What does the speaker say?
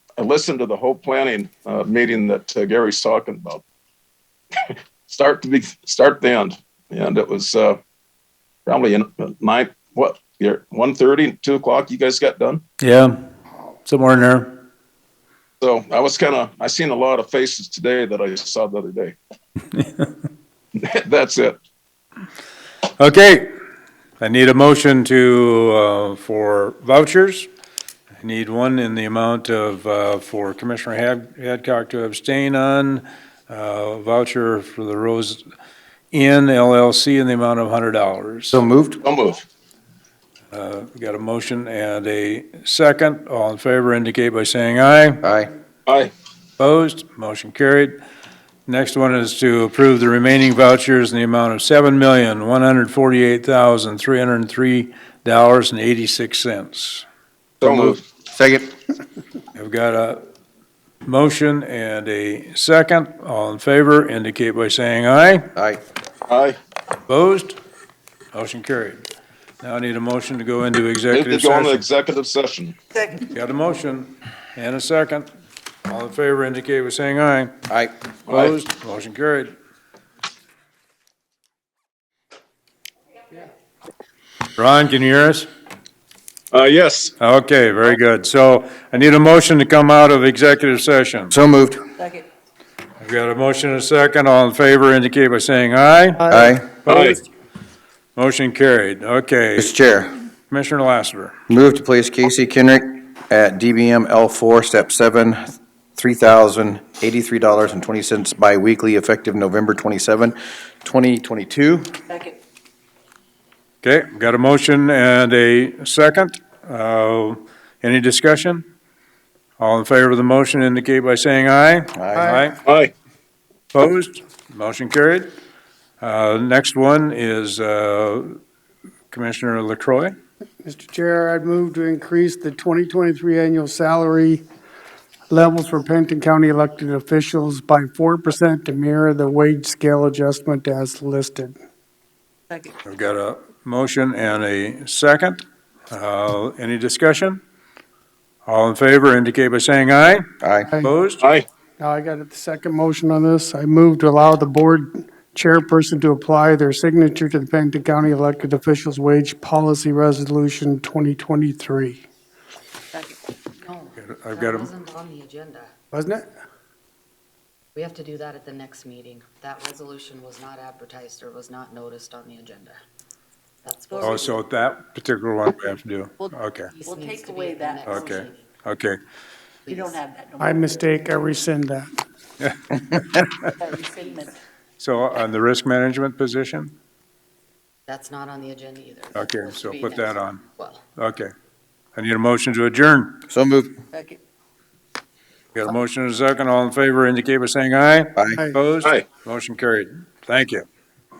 I listened to the whole planning uh, meeting that uh, Gary's talking about. start to be start to end, and it was uh, probably in uh, nine what year one thirty two o'clock. You guys got done, Yeah, somewhere in there. so I was kind of I seen a lot of faces today that I saw the other day. That's it. Okay, I need a motion to, uh, for vouchers. I need one in the amount of, uh, for Commissioner Had- Hadcock to abstain on, uh, voucher for the Rose Inn LLC in the amount of hundred dollars. So moved? Don't move. Uh, we got a motion and a second. All in favor indicate by saying aye. Aye. Aye. Opposed, motion carried. Next one is to approve the remaining vouchers in the amount of seven million, one hundred forty-eight thousand, three hundred and three dollars and eighty-six cents. Don't move. Second? I've got a motion and a second. All in favor indicate by saying aye. Aye. Aye. Opposed, motion carried. Now I need a motion to go into Need to executive go on the session. executive session. Second. Got a motion and a second. All in favor indicate by saying aye. Aye. Aye. Opposed, motion carried. Ron, can you hear us? Uh, yes. Okay, very good. So I need a motion to come out of executive session. So moved? Second. I've got a motion and a second. All in favor indicate by saying aye. Aye. Opposed? Motion carried. Okay, Mr. Chair, Commissioner Lassiter. move to place Casey Kendrick at DBM L4, Step 7, $3,083.20 biweekly effective November 27, 2022. Second. Okay, got a motion and a second. Uh, Any discussion? All in favor of the motion indicate by saying aye. Aye. Aye. Opposed? Motion carried. Uh, Next one is uh, Commissioner LaCroy. Mr. Chair, I'd move to increase the 2023 annual salary levels for Pennington County elected officials by 4% to mirror the wage scale adjustment as listed. Second. I've got a motion and a second. Uh, Any discussion? All in favor indicate by saying aye. Aye. Opposed? Aye. Now, I got the second motion on this. I move to allow the board chairperson to apply their signature to the Pennington County elected officials' wage policy resolution 2023. Second. No, I've got that a, wasn't on the agenda. Wasn't it? We have to do that at the next meeting. That resolution was not advertised or was not noticed on the agenda. That's what. oh, so that particular one we have to do. Okay, This We'll needs take to be away at the that next Okay. meeting, okay. You don't please. have that. no more. I mistake, I rescind that. That rescindment. So on the risk management position? That's not on the agenda either. That's Okay, supposed to so be put next that week. on. Well, Okay. I need a motion to adjourn. So moved? Second. Got a motion and a second. All in favor indicate by saying aye. Aye. Opposed? Aye. Motion carried. Thank you.